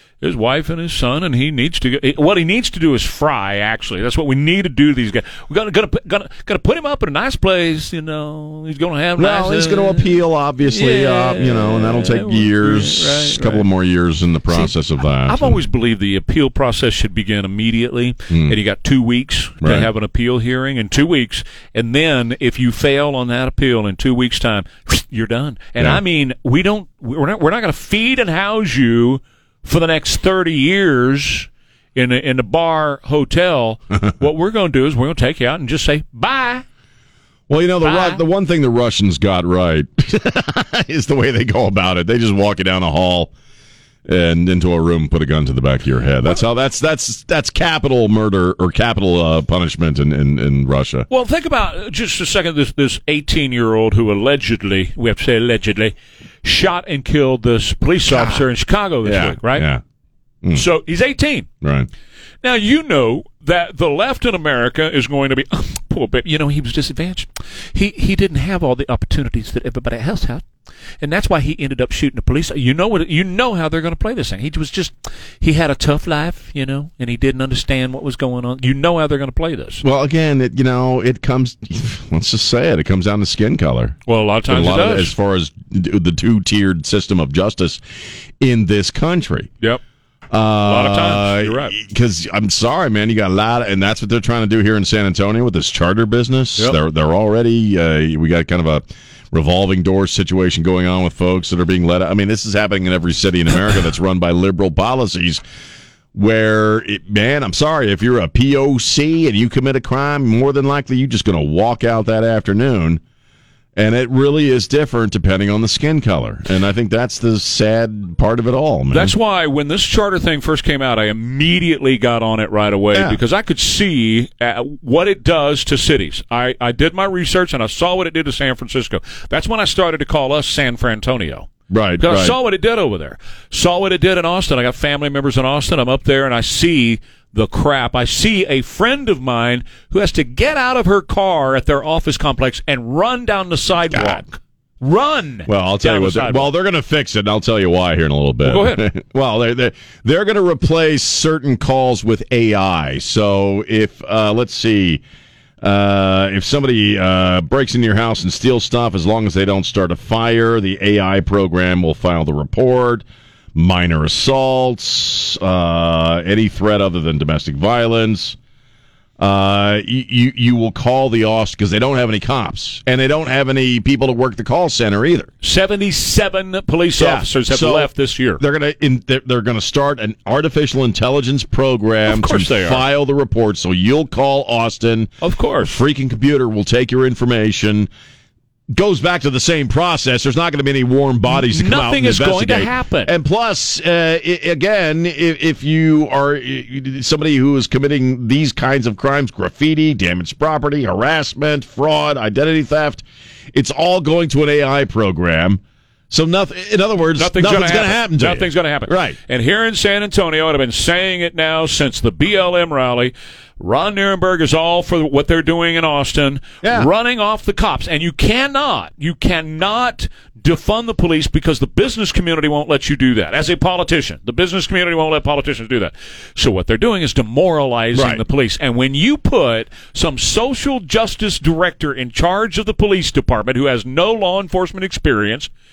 his wife and his son, and he needs to. Go, what he needs to do is fry. Actually, that's what we need to do. to These guys, we're gonna gonna put- gonna gonna put him up in a nice place. You know, he's gonna have. No, nice, he's going to appeal, obviously. Uh, you know, and that'll Yeah, take well, years, yeah, right, a couple right. more years in the process of that. I've always believed the appeal process should begin immediately, and you got two weeks to Hmm. Right. have an appeal hearing in two weeks, and then if you fail on that appeal in two weeks' time, you're done. And Yeah. I mean, we don't, we're not, we're not going to feed and house you for the next thirty years in a, in a bar hotel. what we're going to do is we're going to take you out and just say bye. well, you know, the Bye. Ru- the one thing the Russians got right is the way they go about it. They just walk you down a hall and into a room, put a gun to the back of your head. That's how. That's that's that's capital murder or capital uh, punishment in, in in Russia. Well, think about uh, just a second this this 18 year old who allegedly, we have to say allegedly, shot and killed this police officer in Chicago this yeah, week, right? Yeah, So he's 18. right. Now, you know that the left in America is going to be, poor baby, you know, he was disadvantaged. He, he didn't have all the opportunities that everybody else had. And that's why he ended up shooting the police. You know what? You know how they're going to play this thing. He was just, he had a tough life, you know, and he didn't understand what was going on. You know how they're going to play this. Well, again, it you know, it comes. Let's just say it. It comes down to skin color. Well, a lot of a times lot it of, does. as far as the two tiered system of justice in this country. yep. a lot of times. You're right. Because Uh, I'm sorry, man, you got a lot, of- and that's what they're trying to do here in San Antonio with this charter business. Yep. They're they're already uh, we got kind of a revolving door situation going on with folks that are being let. out. I mean, this is happening in every city in America that's run by liberal policies. Where it, man, I'm sorry if you're a POC and you commit a crime, more than likely you're just going to walk out that afternoon. And it really is different depending on the skin color, and I think that's the sad part of it all. Man. That's why when this charter thing first came out, I immediately got on it right away Yeah. because I could see uh, what it does to cities. I, I did my research and I saw what it did to San Francisco. That's when I started to call us San Frantonio. Right, Because I right. saw what it did over there. Saw what it did in Austin. I got family members in Austin. I'm up there and I see the crap. I see a friend of mine who has to get out of her car at their office complex and run down the sidewalk. Run. Well, I'll tell you down the what. They're, sidewalk. well, they're going to fix it, and I'll tell you why here in a little bit. Well, go ahead. well, they're they're, they're going to replace certain calls with AI. So if uh, let's see, uh, if somebody uh, breaks into your house and steals stuff, as long as they don't start a fire, the AI program will file the report. Minor assaults, uh, any threat other than domestic violence. Uh, you, you you will call the Austin because they don't have any cops and they don't have any people to work the call center either. 77 police Yeah. officers have So- left this year. They're gonna in, they're, they're gonna start an artificial intelligence program Of course to they are. file the report. So you'll call Austin. Of course. A freaking computer will take your information. Goes back to the same process. There's not going to be any warm bodies to come out Nothing and is going to investigate. happen. And plus, uh, i- again, if, if you are uh, somebody who is committing these kinds of crimes, graffiti, damaged property, harassment, fraud, identity theft, it's all going to an AI program. So nothing. In other words, Nothing's, going to to happen. to you. Nothing's going to happen. Right. And here in San Antonio, and I've been saying it now since the BLM rally, Ron Nirenberg is all for what they're doing in Austin, Yeah. running off the cops. And you cannot, you cannot defund the police because the business community won't let you do that. As a politician, the business community won't let politicians do that. So what they're doing is demoralizing Right. the police. And when you put some social justice director in charge of the police department who has no law enforcement experience,